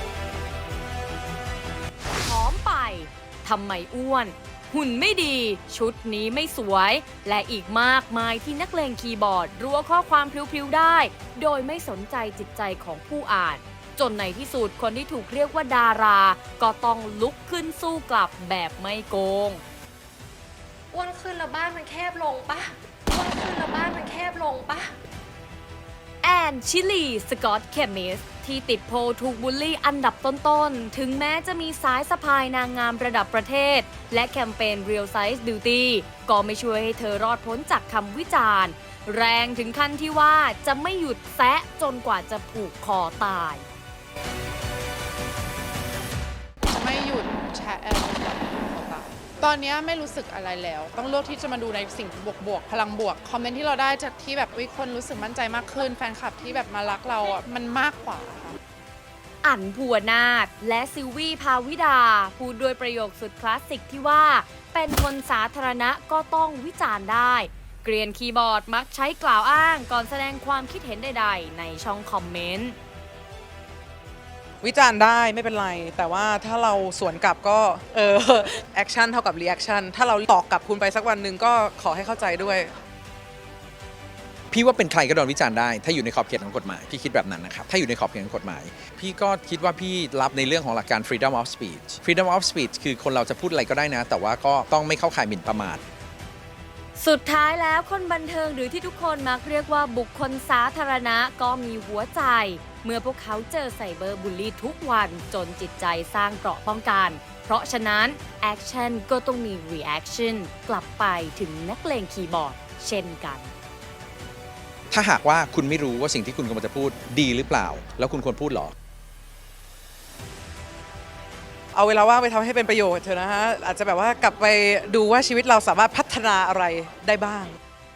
พร้อมไปทำไมอ้วน หุ่นไม่ดี ชุดนี้ไม่สวย และอีกมากมายที่นักเลงคีย์บอร์ด รัวข้อความพลิ้วๆได้ โดยไม่สนใจจิตใจของผู้อ่าน จนในที่สุดคนที่ถูกเรียกว่าดารา ก็ต้องลุกขึ้นสู้กลับแบบไม่โกงอ้วนขึ้นแล้วบ้านมันแคบลงปะอ้วนขึ้นแล้วบ้านมันแคบลงปะแอนชิลีสกอตเคมิสที่ติดโพลถูกบูลลี่อันดับต้นๆ ถึงแม้จะมีสายสะพายนางงามระดับประเทศ และแคมเปญ Real Size Beauty ก็ไม่ช่วยให้เธอรอดพ้นจากคำวิจารณ์ แรงถึงขั้นที่ว่าจะไม่หยุดแซะจนกว่าจะผูกคอตาย แชร์แอตอนนี้ไม่รู้สึกอะไรแล้ว ต้องเลือกที่จะมาดูในสิ่งบวกบวกๆ พลังบวก คอมเมนต์ที่เราได้จากที่แบบวิคนรู้สึกมั่นใจมากขึ้น แฟนคลับที่แบบมารักเราอะมันมากกว่า อั๋นภูวนาถและซิลวี่ภาวิดา พูดด้วยประโยคสุดคลาสสิกที่ว่า เป็นคนสาธารณะก็ต้องวิจารณ์ได้ เกรียนคีย์บอร์ดมักใช้กล่าวอ้างก่อนแสดงความคิดเห็นใดๆ ในช่องคอมเมนต์ วิจารณ์ได้ไม่เป็นไร แต่ว่าถ้าเราสวนกลับก็เออแอคชั่นเท่ากับรีแอคชั่นถ้าเราตอบกลับคุณไปสักวันหนึ่งก็ขอให้เข้าใจด้วย พี่ว่าเป็นใครก็โดนวิจารณ์ได้ ถ้าอยู่ในขอบเขตของกฎหมาย พี่คิดแบบนั้นนะครับ ถ้าอยู่ในขอบเขตของกฎหมาย พี่ก็คิดว่าพี่รับในเรื่องของหลักการ freedom of speech freedom of speech คือคนเราจะพูดอะไรก็ได้นะ แต่ว่าก็ต้องไม่เข้าข่ายหมิ่นประมาท สุดท้ายแล้วคนบันเทิงหรือที่ทุกคนมักเรียกว่าบุคคลสาธารณะก็มีหัวใจ เมื่อพวกเขาเจอไซเบอร์บูลลี่ทุกวันจนจิตใจสร้างเกราะป้องกัน เพราะฉะนั้นแอคชั่นก็ต้องมีรีแอคชั่นกลับไปถึงนักเลงคีย์บอร์ด เช่นกัน ถ้าหากว่าคุณไม่รู้ว่าสิ่งที่คุณกำลังจะพูดดีหรือเปล่า แล้วคุณควรพูดหรอ เอาเวลาว่างไปทำให้เป็นประโยชน์เถอะนะฮะ อาจจะแบบว่ากลับไปดูว่าชีวิตเราสามารถพัฒนาอะไรได้บ้าง